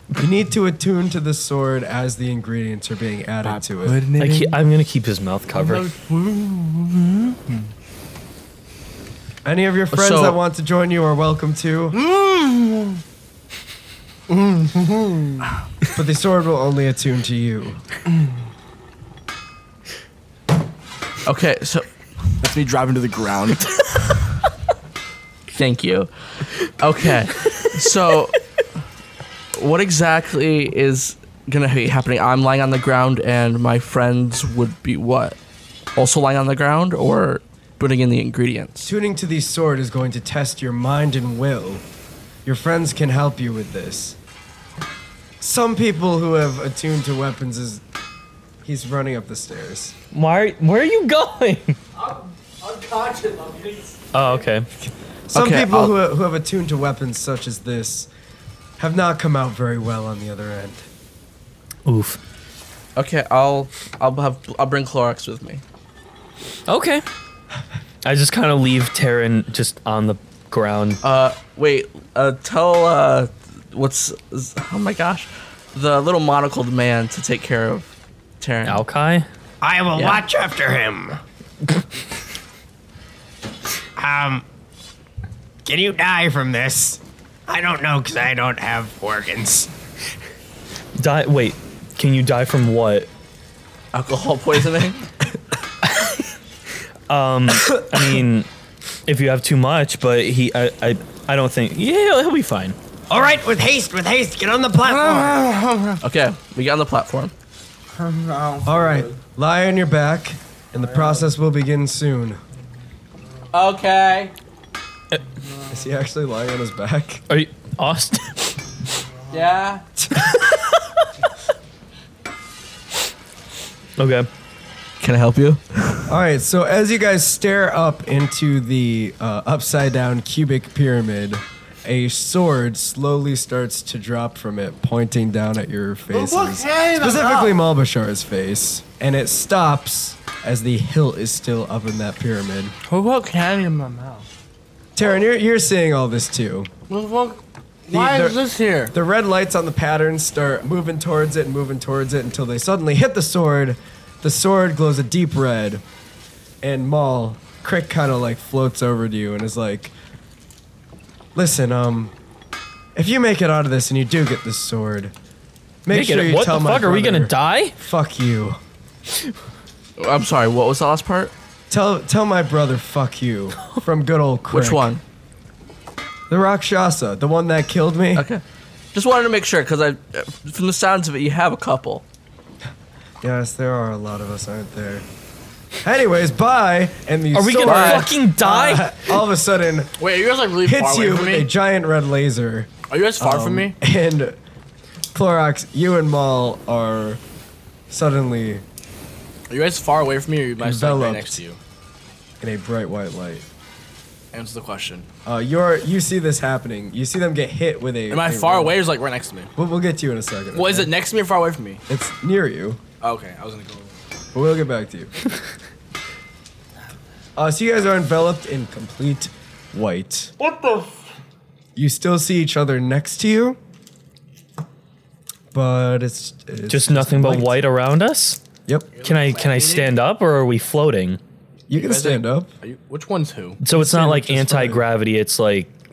You need to attune to the sword as the ingredients are being added to it. I ke- I'm gonna keep his mouth covered. Any of your friends So- that want to join you are welcome to. Mm-hmm. but the sword will only attune to you. Okay, so That's me driving to the ground. thank you. Okay, so what exactly is gonna be happening? I'm lying on the ground, and my friends would be what? Also lying on the ground, or putting in the ingredients? Tuning to the sword is going to test your mind and will. Your friends can help you with this. Some people who have attuned to weapons is. He's running up the stairs. Why? Where are you going? Oh, okay. Some Okay, people I'll- who, who have attuned to weapons such as this have not come out very well on the other end. Oof. Okay, I'll I'll have I'll bring Clorox with me. Okay. I just kind of leave Taryn just on the ground. Uh, wait. Uh, tell uh, what's oh my gosh, the little monocled man to take care of Taryn. Alki? I will Yeah. watch after him. um, can you die from this? I don't know because I don't have organs. Die. Wait. Can you die from what? Alcohol poisoning. I mean, if you have too much, but he, I, I, I don't think. Yeah, he'll be fine. All right, with haste, with haste, get on the platform. Ah, okay, we got on the platform. All right, lie on your back, and the process will begin soon. Okay. Is he actually lying on his back? Are you, Austin? Yeah. okay. Can I help you? All right, so as you guys stare up into the uh, upside down cubic pyramid, a sword slowly starts to drop from it, pointing down at your faces. Specifically, Malbashar's face. And it stops as the hilt is still up in that pyramid. What about candy in my mouth? Taryn, you're, you're seeing all this too. What about- Why The- is this here? The red lights on the pattern start moving towards it and moving towards it until they suddenly hit the sword. The sword glows a deep red, and Maul Crick kind of like floats over to you and is like, "Listen, um, if you make it out of this and you do get this sword, make Make sure it- you what tell the my fuck? Are we gonna brother- die? Fuck you. I'm sorry. What was the last part? Tell tell my brother fuck you from good old Crick. Which one? The Rakshasa, the one that killed me. Okay. Just wanted to make sure because I, from the sounds of it, you have a couple. Yes, there are a lot of us, aren't there? Anyways, bye. And the Are we gonna sword, fucking die? uh, all of a sudden Wait, are you guys like really far hits away you from with a me? giant red laser. Are you guys far from Um, me? And Clorox, you and Maul are suddenly Are you guys far away from me, or am I standing right Enveloped. next to you? in a bright white light. Answer the question. Uh, you're you see this happening. You see them get hit with a. Am I a far rock. away, or is it, like right next to me? We'll, we'll get to you in a second. Well, is it okay? next to me or far away from me? It's near you, Oh, okay, I was gonna go. but we'll get back to you. uh, so you guys are enveloped in complete white. What the? You still see each other next to you, but it's, it's Just nothing but white around us. Yep, Can I can I stand up or are we floating? you can guys stand like- up. Are you, which one's who? So it's not Stand up like just fine. anti gravity. It's like